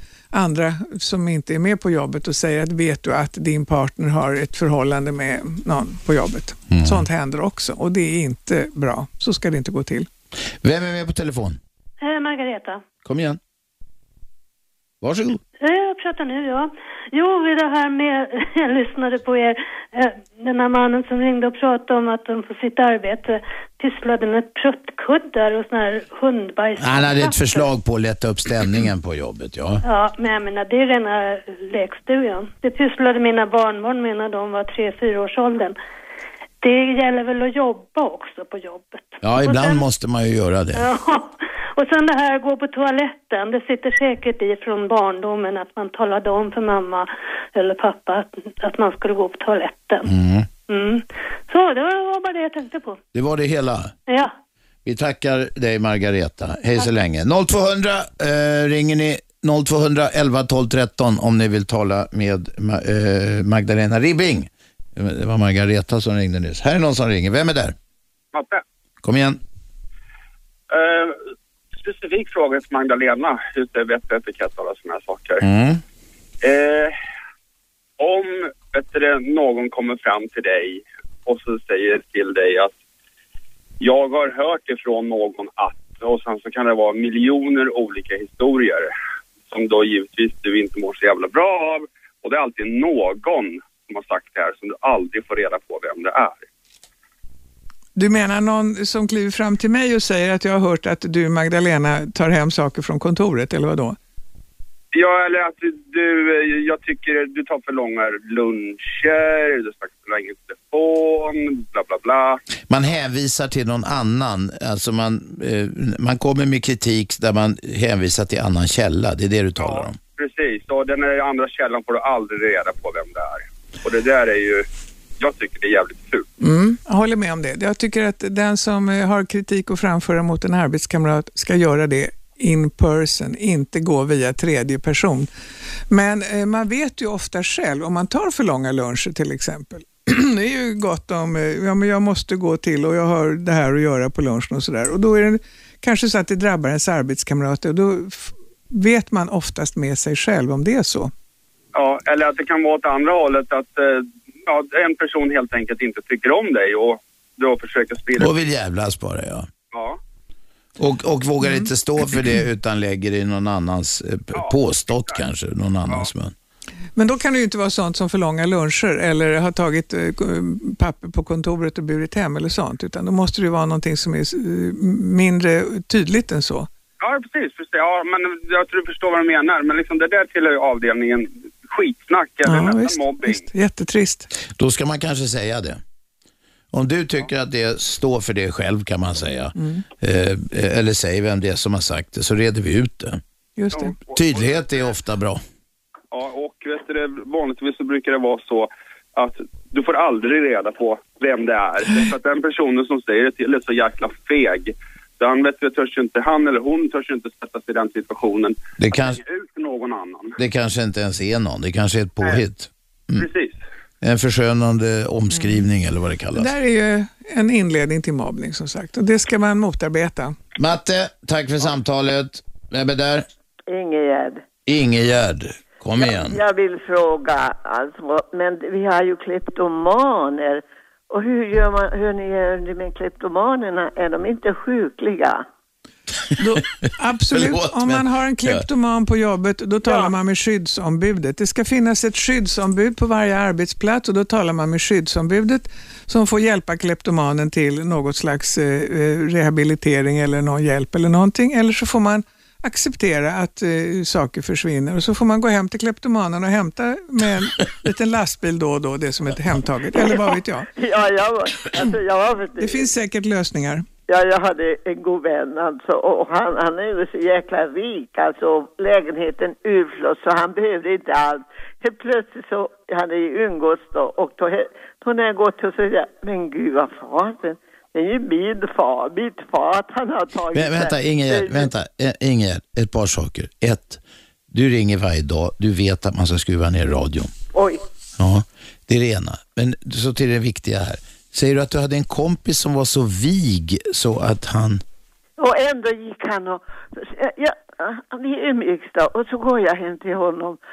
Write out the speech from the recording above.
andra som inte är med på jobbet och säger att vet du att din partner har ett förhållande med någon på jobbet. Sånt händer också och det är inte bra. Så ska det inte gå till. Vem är med på telefon? Eh, Margareta. Kom igen. Varsågod. Jag pratar nu, ja. Jo, det här med, jag lyssnade på er, eh, den här mannen som ringde och pratade om att de på sitt arbete pysslade med pruttkuddar och sån här hundbajs. Han hade ett förslag på att lätta upp stämningen på jobbet, ja. Ja, men jag menar, det är rena lekstugan. Det pysslade mina barnbarn med när de var tre, fyra års åldern. Det gäller väl att jobba också på jobbet. Ja, ibland sen- måste man ju göra det. Ja, och sen det här att gå på toaletten. Det sitter säkert i från barndomen att man talade om för mamma eller pappa att, att man skulle gå på toaletten. Mm. Mm. Så det var bara det jag tänkte på. Det var det hela. Ja. Vi tackar dig Margareta. Hej så länge. 0200 eh, ringer ni 0200 11 12 13 om ni vill tala med Ma eh, Magdalena Ribbing. Det var Margareta som ringde nyss. Här är någon som ringer. Vem är där? Matte. Kom igen. Eh, specifik fråga till Magdalena, vett och etikett och alla sådana här saker. Mm. Eh, om vet du, någon kommer fram till dig och så säger till dig att jag har hört ifrån någon att och sen så kan det vara miljoner olika historier som då givetvis du inte mår så jävla bra av och det är alltid någon som har sagt det här som du aldrig får reda på vem det är. Du menar någon som kliver fram till mig och säger att jag har hört att du Magdalena tar hem saker från kontoret eller vad då? Ja, eller att du, jag tycker du tar för långa luncher, du snackar för länge i telefon, bla bla bla. Man hänvisar till någon annan. Alltså man, eh, man kommer med kritik där man hänvisar till annan källa. Det är det du talar om. Precis, och den andra källan får du aldrig reda på vem det är. Och det där är ju, jag tycker det är jävligt fult. Mm, jag håller med om det. Jag tycker att den som eh, har kritik att framföra mot en arbetskamrat ska göra det in person, inte gå via tredje person. Men eh, man vet ju ofta själv, om man tar för långa luncher till exempel, det är ju gott om, eh, ja men jag måste gå till och jag har det här att göra på lunchen och sådär. Och då är det kanske så att det drabbar ens arbetskamrater och då vet man oftast med sig själv om det är så. Ja, eller att det kan vara åt andra hållet att eh, ja, en person helt enkelt inte tycker om dig och då försöker sprida... Och vill jävlas bara ja. Ja. Och, och vågar inte stå för det utan lägger i någon annans, eh, p- påstått kanske, någon annans mun. Men då kan det ju inte vara sånt som för långa luncher eller har tagit eh, papper på kontoret och burit hem eller sånt, utan då måste det ju vara någonting som är eh, mindre tydligt än så. Ja, precis. precis. Ja, men jag tror du förstår vad jag menar. Men liksom det där tillhör ju avdelningen skitsnack eller Ja, nästan visst, mobbing. visst. Jättetrist. Då ska man kanske säga det. Om du tycker att det står för det själv kan man säga, Mm. eh, eller säg vem det är som har sagt det, så reder vi ut det. Just det. Tydlighet är ofta bra. Ja, och vet du, det, vanligtvis så brukar det vara så att du får aldrig reda på vem det är. För att den personen som säger det till är så jäkla feg. Han, vet du, törs ju inte, han eller hon törs ju inte sätta sig i den situationen. Det, kanske, ut någon annan. det kanske inte ens är någon, det kanske är ett påhitt. Precis. En förskönande omskrivning eller vad det Det kallas. där är ju en inledning till mobbning som sagt och det ska man motarbeta. Matte, tack för samtalet. Vem är där? Ingegärd. Ingegärd, kom igen. Jag vill fråga, alltså, men vi har ju kleptomaner. Och hur gör man, hur ni gör det med kleptomanerna? Är de inte sjukliga? Absolut. Förlåt, Om men- man har en kleptoman på jobbet, då talar man med skyddsombudet. Det ska finnas ett skyddsombud på varje arbetsplats och då talar man med skyddsombudet som får hjälpa kleptomanen till något slags eh, eh, rehabilitering eller någon hjälp eller någonting. Eller så får man acceptera att eh, saker försvinner och så får man gå hem till kleptomanen och hämta med en liten lastbil då och då, det som är hemtaget. Eller vad vet jag. Ja, jag var, alltså, jag var Det finns säkert lösningar. Ja, jag hade en god vän alltså och han, han är ju så jäkla rik alltså. Lägenheten urflott så han behövde inte allt. Helt plötsligt så hade vi umgåtts då och då, då när jag gått och så säger jag, men gud vad fasen, det är ju min far, mitt far att han har tagit Vä- vänta, det. Ingegärd, vänta. Eh, Ingegärd, ett par saker. Ett, du ringer varje dag, du vet att man ska skruva ner radion. Oj. Ja, det är det ena. Men så till det viktiga här. Säger du att du hade en kompis som var så vig så att han... Och ändå gick han och, ja, vi umgicks då och så går jag hem till honom